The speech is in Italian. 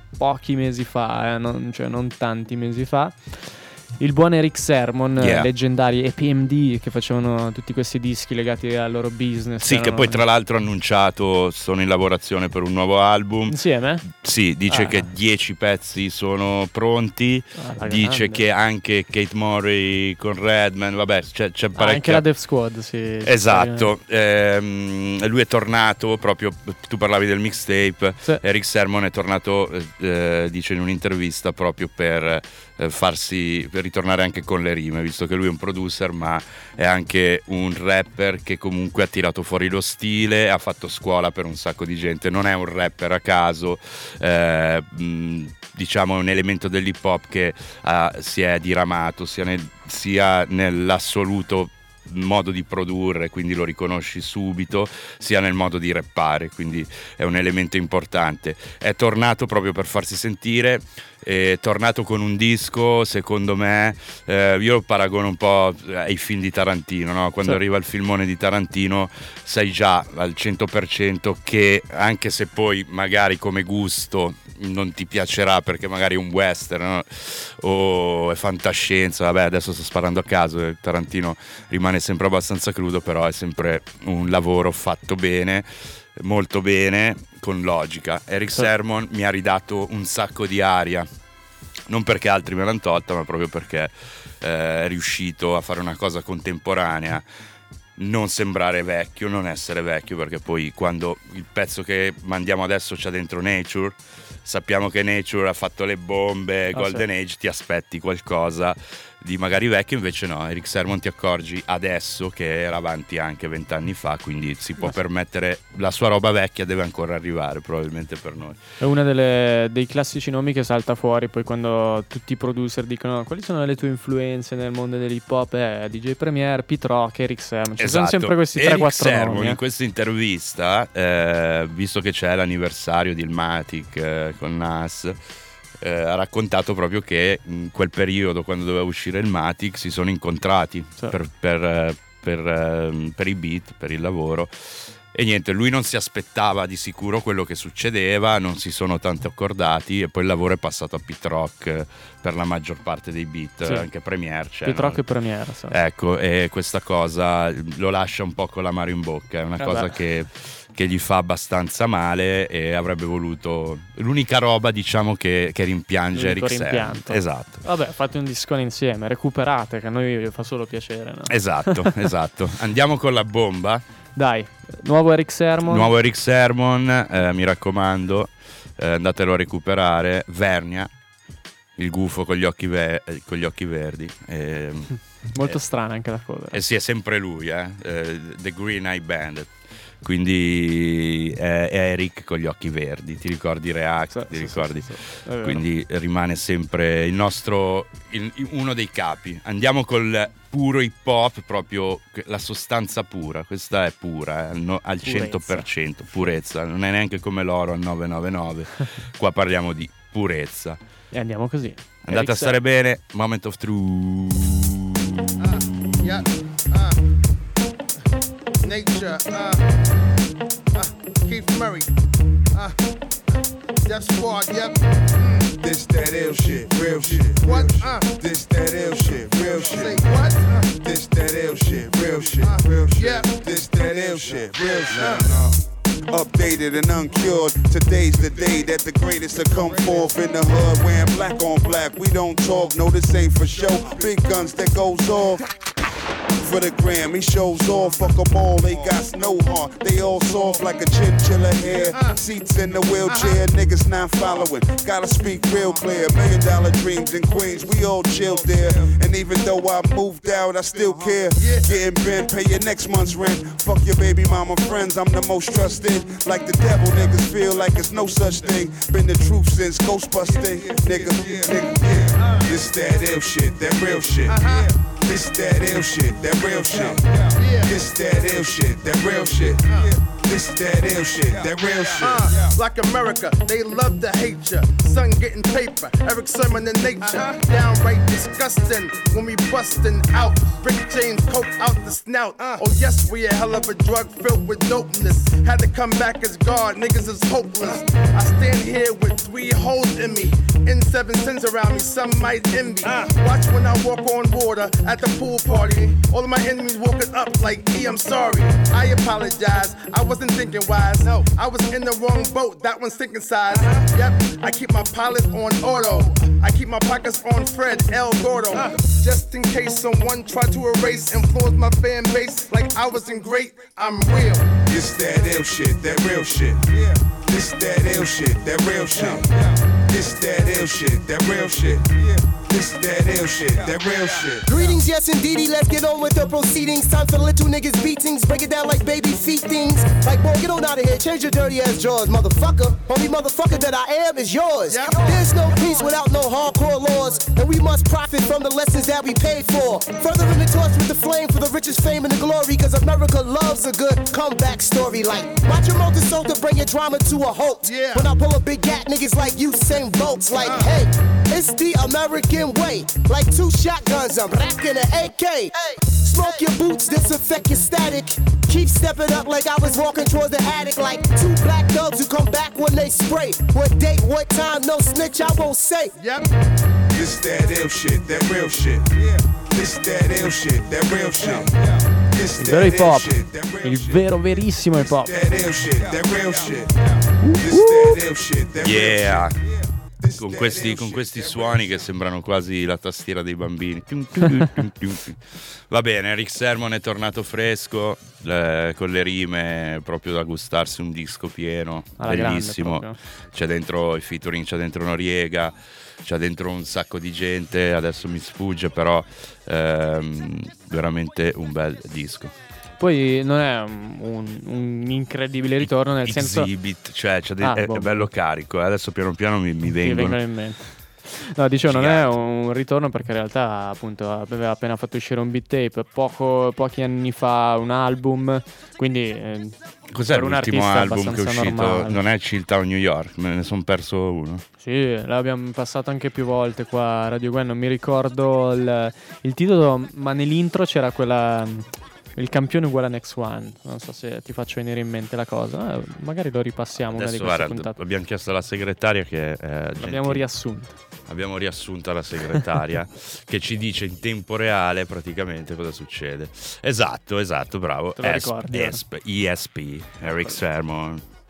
pochi mesi fa, eh, non, cioè non tanti mesi fa. Il buon Eric Sermon, Yeah. leggendari EPMD che facevano tutti questi dischi legati al loro business. Sì, che erano- poi tra l'altro ha annunciato sono in lavorazione per un nuovo album. Insieme? Sì, dice Ah. che 10 pezzi sono pronti. Ah, Dice grande. che anche Kate Murray con Redman, vabbè, c'è, c'è Ah, parecchia... anche la Death Squad, sì. Esatto, ehm, lui è tornato proprio, tu parlavi del mixtape, Sì. Eric Sermon è tornato, eh, eh, dice in un'intervista, proprio per eh, farsi, ritornare anche con le rime, visto che lui è un producer ma è anche un rapper che comunque ha tirato fuori lo stile, ha fatto scuola per un sacco di gente, non è un rapper a caso, eh, diciamo è un elemento dell'hip hop che ah, si è diramato sia, nel- sia nell'assoluto modo di produrre, quindi lo riconosci subito, sia nel modo di rappare, quindi è un elemento importante. È tornato proprio per farsi sentire, è tornato con un disco, secondo me, eh, io lo paragono un po' ai film di Tarantino, no? quando Sì. arriva il filmone di Tarantino sai già al 100% che anche se poi magari come gusto non ti piacerà perché magari è un western no? o è fantascienza, vabbè adesso sto sparando a caso, eh, Tarantino rimane sempre abbastanza crudo, però è sempre un lavoro fatto bene, molto bene, con logica. Eric Sì. Sermon mi ha ridato un sacco di aria, non perché altri me l'hanno tolta, ma proprio perché eh, è riuscito a fare una cosa contemporanea non sembrare vecchio, non essere vecchio, perché poi quando il pezzo che mandiamo adesso c'ha dentro Nature, sappiamo che Nature ha fatto le bombe, Ah, Golden sì. Age, ti aspetti qualcosa di magari vecchio, invece no, Eric Sermon ti accorgi adesso che era avanti anche vent'anni fa, quindi si può permettere, la sua roba vecchia deve ancora arrivare probabilmente per noi. È uno delle- dei classici nomi che salta fuori poi quando tutti i producer dicono quali sono le tue influenze nel mondo dell'hip hop eh, DJ Premier, Pete Rock, Eric Sermon ci sono sempre questi Esatto. Eric 3-4 Sermon nomi eh. in questa intervista, eh, visto che c'è l'anniversario di Ilmatic eh, con Nas, eh, ha raccontato proprio che in quel periodo, quando doveva uscire il Matic, si sono incontrati Sì. per, per, eh, per, ehm, per i beat, per il lavoro. E niente, lui non si aspettava di sicuro quello che succedeva, non si sono tanto accordati e poi il lavoro è passato a Pete Rock eh, per la maggior parte dei beat, Sì. anche Premiere c'è. Pete Rock e Premier sì. Ecco, e questa cosa lo lascia un po' con l'amaro in bocca, è una Eh cosa beh. che, che gli fa abbastanza male e avrebbe voluto... L'unica roba, diciamo, che, che rimpiange L'unico Sermon. rimpianto. Esatto. Vabbè, fate un discone insieme, recuperate, che a noi fa solo piacere. no? Esatto, esatto. Andiamo con la bomba. Dai, nuovo Eric Sermon. Nuovo Eric Sermon, eh, mi raccomando, eh, andatelo a recuperare. Vernia, il gufo con gli occhi, ve- eh, con gli occhi verdi. E, Molto eh, strana anche la cover. Eh sì, è sempre lui, eh? Eh, The Green Eye Bandit. Quindi è, Eric con gli occhi verdi, ti ricordi React, Sì, ti sì, ricordi? sì. Quindi rimane sempre il nostro, il- uno dei capi. Andiamo col puro hip hop, proprio la sostanza pura, questa è pura, eh, no- al Purezza. 100%, purezza, non è neanche come l'oro al 999, qua parliamo di purezza. E andiamo così. Andate Eric a stare bene, Moment of Truth. Yeah. Uh. Nature. Uh. Uh. Murray. Uh. Death Squad. Yep. This that ill shit, real shit. What? Uh. This that ill shit, real Say shit. what? Uh. This that ill shit, real shit, Uh, real shit. yeah. This that ill shit, real shit. Uh. Updated and uncured. Today's the day that the greatest have come forth in the hood. Wearing black on black. We don't talk, no, this ain't for show. Big guns that goes off. For the gram, he shows off, fuck 'em all, they got no heart. They all soft like a chinchilla hair. Seats in the wheelchair, niggas not following. Gotta speak real clear. Million dollar dreams in Queens, we all chill there. And even though I moved out, I still care. Getting bent, pay your next month's rent. Fuck your baby mama friends, I'm the most trusted. Like the devil, niggas feel like it's no such thing. Been the truth since Ghostbusting, nigga. nigga. This that ill shit, that real shit. This that ill shit, that real shit. This that ill shit, that real shit. This that ill shit, that real shit. Uh, like America, they love to hate ya. Son getting paper, Eric Sermon in nature. Uh-huh. Downright disgusting when we bustin' out. Rick James coke out the snout. Uh. Oh yes, we a hell of a drug filled with dopeness. Had to come back as God, niggas is hopeless. I stand here with three holes in me. In seven sins around me, some might envy. Uh. Watch when I walk on water at the pool party. All of my enemies walking up like, E, I'm sorry. I apologize, I wasn't thinking wise. No, I was in the wrong boat, that one's sinking size. Yep, I keep my pilot on auto. I keep my pockets on Fred El Gordo. Ah. Just in case someone tried to erase, influence my fan base like I wasn't great, I'm real. It's that ill shit, that real shit. It's that ill shit, that real shit. This that ill shit, that real shit. This that ill shit, that real shit. Greetings, yes indeedy. Let's get on with the proceedings. Time for little niggas beatings. Break it down like baby feet things. Like boy, get on out of here. Change your dirty ass jaws, motherfucker. Only motherfucker that I am is yours. There's no peace without no hardcore laws. And we must profit from the lessons that we paid for. Further in the torch with the flame for the richest fame and the glory. Cause America loves a good comeback story. Like, watch your mouth soul to bring your drama to a halt. Yeah. When I pull a big gat, niggas like you same votes. Like, uh. hey, it's the American way. Like two shotguns, I'm racking an AK. Smoke your boots, disinfect your static. Keep stepping up like I was walking towards the attic. Like two black dogs who come back when they spray. What date, what time, no snitch, I won't say. Yep. This that ill shit, that real shit. This that ill shit, that real shit. This Il vero hip hop. that real Il shit. vero verissimo hip hop. That ill shit, that real shit. This that ill shit, that real Yeah. Con questi, con questi suoni che sembrano quasi la tastiera dei bambini. Va bene, Rick Sermon è tornato fresco, eh, con le rime proprio da gustarsi un disco pieno, Alla bellissimo. C'è dentro i featuring, c'è dentro Noriega, c'è dentro un sacco di gente, adesso mi sfugge, però ehm, veramente un bel disco. Poi non è un, un- incredibile ritorno nel senso Exhibit, cioè de- Ah, è, è boh. bello carico, eh. adesso piano piano mi, mi vengono. vengono in mente. No, dicevo, non è un ritorno perché in realtà appunto aveva appena fatto uscire un beat tape, poco- pochi anni fa un album, quindi eh, Cos'è per un l'ultimo album che è uscito? normale. Non è Chilltown New York, me ne sono perso uno. Sì, l'abbiamo passato anche più volte qua a Radio Gwen, non mi ricordo il, il titolo, ma nell'intro c'era quella... Il campione uguale a Next One, non so se ti faccio venire in mente la cosa, eh, magari lo ripassiamo Adesso guarda, puntate. abbiamo chiesto alla segretaria che è L'abbiamo gentile. riassunto. Abbiamo riassunto alla segretaria che ci dice in tempo reale praticamente cosa succede. Esatto, esatto, bravo. Te lo ESP, ricordi, eh? ESP, ESP, Eric Sermon.